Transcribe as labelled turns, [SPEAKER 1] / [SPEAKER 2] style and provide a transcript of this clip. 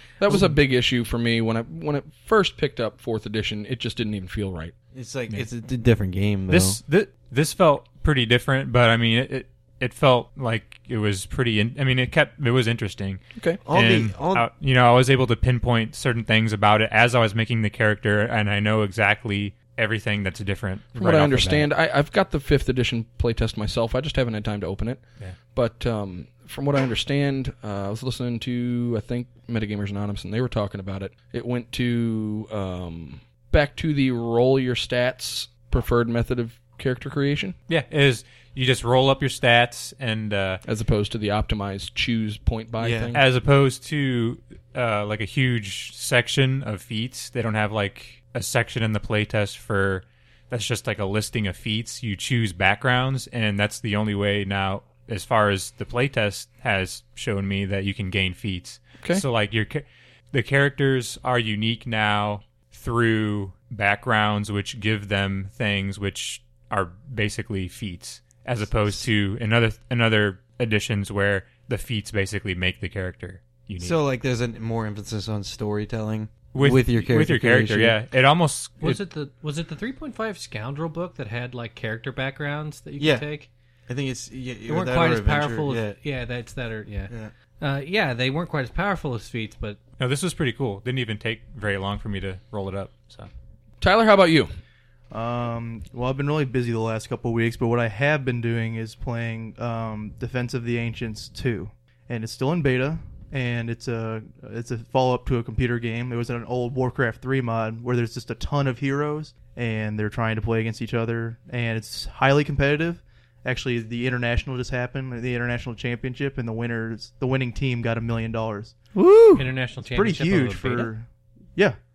[SPEAKER 1] That was a big issue for me when I when it first picked up fourth edition. It just didn't even feel right.
[SPEAKER 2] It's like it's a d- different game. Though.
[SPEAKER 3] This this this felt pretty different, but I mean it. it it felt like it was pretty. In, I mean, it kept. It was interesting.
[SPEAKER 1] Okay.
[SPEAKER 2] all
[SPEAKER 3] and
[SPEAKER 2] the all
[SPEAKER 3] I- you know, I was able to pinpoint certain things about it as I was making the character, and I know exactly everything that's different.
[SPEAKER 1] From
[SPEAKER 3] right
[SPEAKER 1] what I
[SPEAKER 3] off the bat.
[SPEAKER 1] understand, I, I've got the fifth edition playtest myself. I just haven't had time to open it.
[SPEAKER 3] Yeah.
[SPEAKER 1] But um, from what I understand, uh, I was listening to I think Metagamers Anonymous, and they were talking about it. It went to um, back to the roll your stats preferred method of character creation,
[SPEAKER 3] yeah, it is you just roll up your stats, and uh,
[SPEAKER 1] as opposed to the optimized choose point by
[SPEAKER 2] Yeah.
[SPEAKER 1] thing.
[SPEAKER 3] as opposed to uh, like a huge section of feats, they don't have like a section in the playtest for that's just like a listing of feats. You choose backgrounds, and that's the only way now, as far as the playtest has shown me, that you can gain feats.
[SPEAKER 1] Okay.
[SPEAKER 3] So like your cha- the characters are unique now through backgrounds, which give them things which are basically feats, as opposed to another another editions where the feats basically make the character unique.
[SPEAKER 2] so like there's a more emphasis on storytelling with, your character.
[SPEAKER 3] with your character,
[SPEAKER 2] creation.
[SPEAKER 3] yeah. It almost
[SPEAKER 4] Was it the was it the 3.5 scoundrel book that had like character backgrounds that you
[SPEAKER 2] Yeah.
[SPEAKER 4] could take?
[SPEAKER 2] I think it's yeah,
[SPEAKER 4] They weren't quite as powerful. As, yeah. that's that. Or yeah,
[SPEAKER 2] Yeah.
[SPEAKER 4] Uh, yeah, they weren't quite as powerful as feats, but
[SPEAKER 3] No, this was pretty cool. Didn't even take very long for me to roll it up. So
[SPEAKER 1] Tyler, how about you?
[SPEAKER 5] Um, well, I've been really busy the last couple of weeks, but what I have been doing is playing um, Defense of the Ancients 2, and it's still in beta, and it's a it's a follow up to a computer game. It was an old Warcraft 3 mod where there's just a ton of heroes, and they're trying to play against each other, and it's highly competitive. Actually, the international just happened, the international championship, and the winners, the winning team got a million dollars.
[SPEAKER 2] Woo!
[SPEAKER 4] international
[SPEAKER 5] Pretty
[SPEAKER 4] championship.
[SPEAKER 5] huge
[SPEAKER 4] of a beta?
[SPEAKER 5] for, yeah,